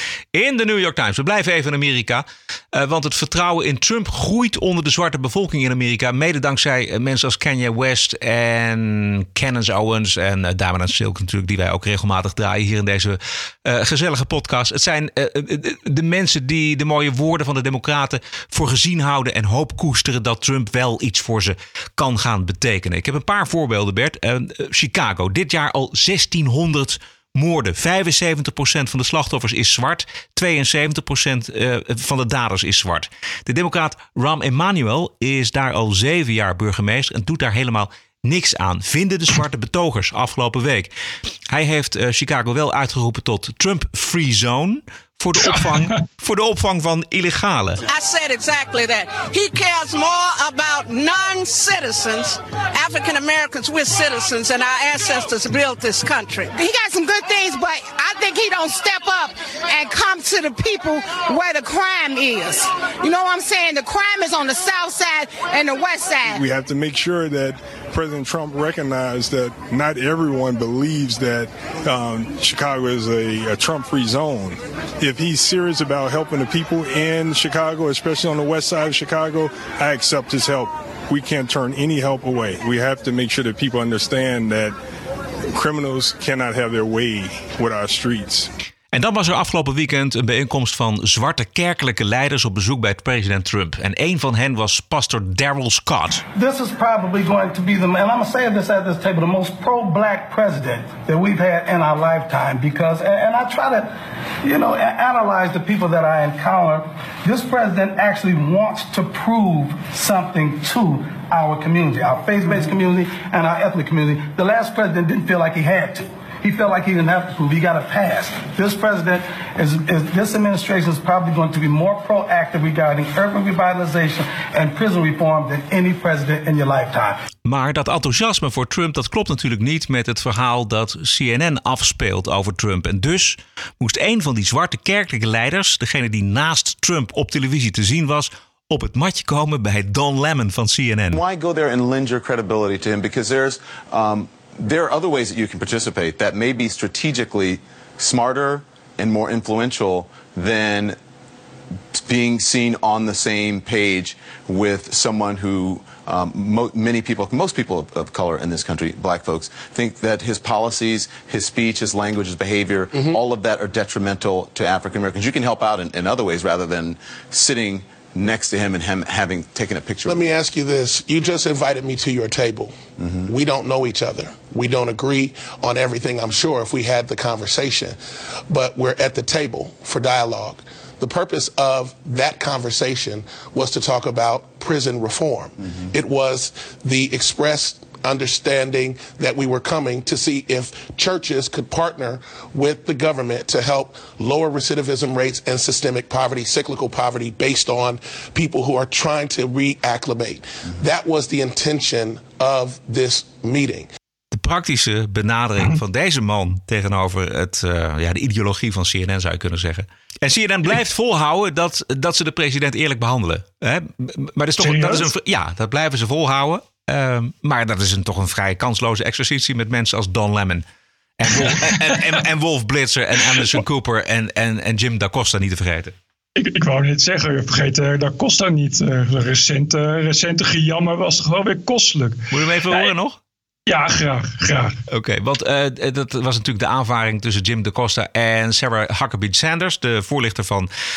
In de New York Times. We blijven even in Amerika, want het vertrouwen in Trump groeit onder de zwarte bevolking in Amerika. Mede dankzij mensen als Kanye West en Candace Owens en uh, Dame Silk natuurlijk, die wij ook regelmatig draaien hier in deze gezellige podcast. Het zijn de mensen die de mooie woorden van de Democraten voor gezien houden en hoop koesteren dat Trump wel iets voor ze kan gaan betekenen. Ik heb een paar voorbeelden, Bert. Uh, Chicago, dit jaar al 1600 moorden. 75% van de slachtoffers is zwart. 72% uh, van de daders is zwart. De democraat Rahm Emanuel is daar al zeven jaar burgemeester en doet daar helemaal niks aan. Vinden de zwarte betogers afgelopen week. Hij heeft uh, Chicago wel uitgeroepen tot Trump Free Zone voor de opvang, voor de opvang van illegale. I said exactly that. He cares more about non-citizens, African Americans with citizens, and our ancestors built this country. He got some good things, but I think he don't step up and come to the people where the crime is. You know what I'm saying? The crime is on the south side and the west side. We have to make sure that President Trump recognized that not everyone believes that um, Chicago is a, a Trump-free zone. If he's serious about helping the people in Chicago, especially on the west side of Chicago, I accept his help. We can't turn any help away. We have to make sure that people understand that criminals cannot have their way with our streets. En dan was er afgelopen weekend een bijeenkomst van zwarte kerkelijke leiders op bezoek bij president Trump. En een van hen was pastor Daryl Scott. This is probably going to be the, and I'm to say this at this table, the most pro-black president that we've had in our lifetime. Because, and I try to, you know, analyze the people that I encounter. This president actually wants to prove something to our community, our faith-based community and our ethnic community. The last president didn't feel like he had to. He felt like he didn't have to prove. He got a pass. This president is, is this administration is probably going to be more proactive regarding urban revitalization and prison reform than any president in your lifetime. Maar dat enthousiasme voor Trump dat klopt natuurlijk niet met het verhaal dat CNN afspeelt over Trump. En dus moest een van die zwarte kerkelijke leiders, degene die naast Trump op televisie te zien was, op het matje komen bij Don Lemon van CNN. Why go there and lend your credibility to him? Because there's um, there are other ways that you can participate that may be strategically smarter and more influential than being seen on the same page with someone who um, mo- many people, most people of, of, color in this country, black folks, think that his policies, his speech, his language, his behavior, mm-hmm. all of that are detrimental to African Americans. You can help out in, in other ways rather than sitting next to him and him having taken a picture. Let me ask you this. You just invited me to your table. Mm-hmm. We don't know each other. We don't agree on everything, I'm sure, if we had the conversation. But we're at the table for dialogue. The purpose of that conversation was to talk about prison reform. Mm-hmm. It was the expressed understanding that we were coming to see if churches could partner with the government to help lower recidivism rates and systemic poverty, cyclical poverty, based on people who are trying to reacclimate. That was the intention of this meeting. De praktische benadering van deze man tegenover het, uh, ja, de ideologie van CNN zou je kunnen zeggen. En CNN blijft volhouden dat, dat ze de president eerlijk behandelen. Hè? Maar dat is toch, dat is een, ja, dat blijven ze volhouden. Uh, maar dat is een, toch een vrij kansloze exercitie met mensen als Don Lemon. En Wolf, en, en, en, Wolf Blitzer en Anderson Cooper en, en, en Jim Da Costa niet te vergeten. Ik, ik wou net zeggen, vergeet uh, Da Costa niet. Uh, recente, recente gejammer was toch wel weer kostelijk. Moet je hem even horen nog? Ja, graag. graag. Oké, want uh, dat was natuurlijk de aanvaring tussen Jim de Costa en Sarah Huckabee Sanders, de voorlichter van,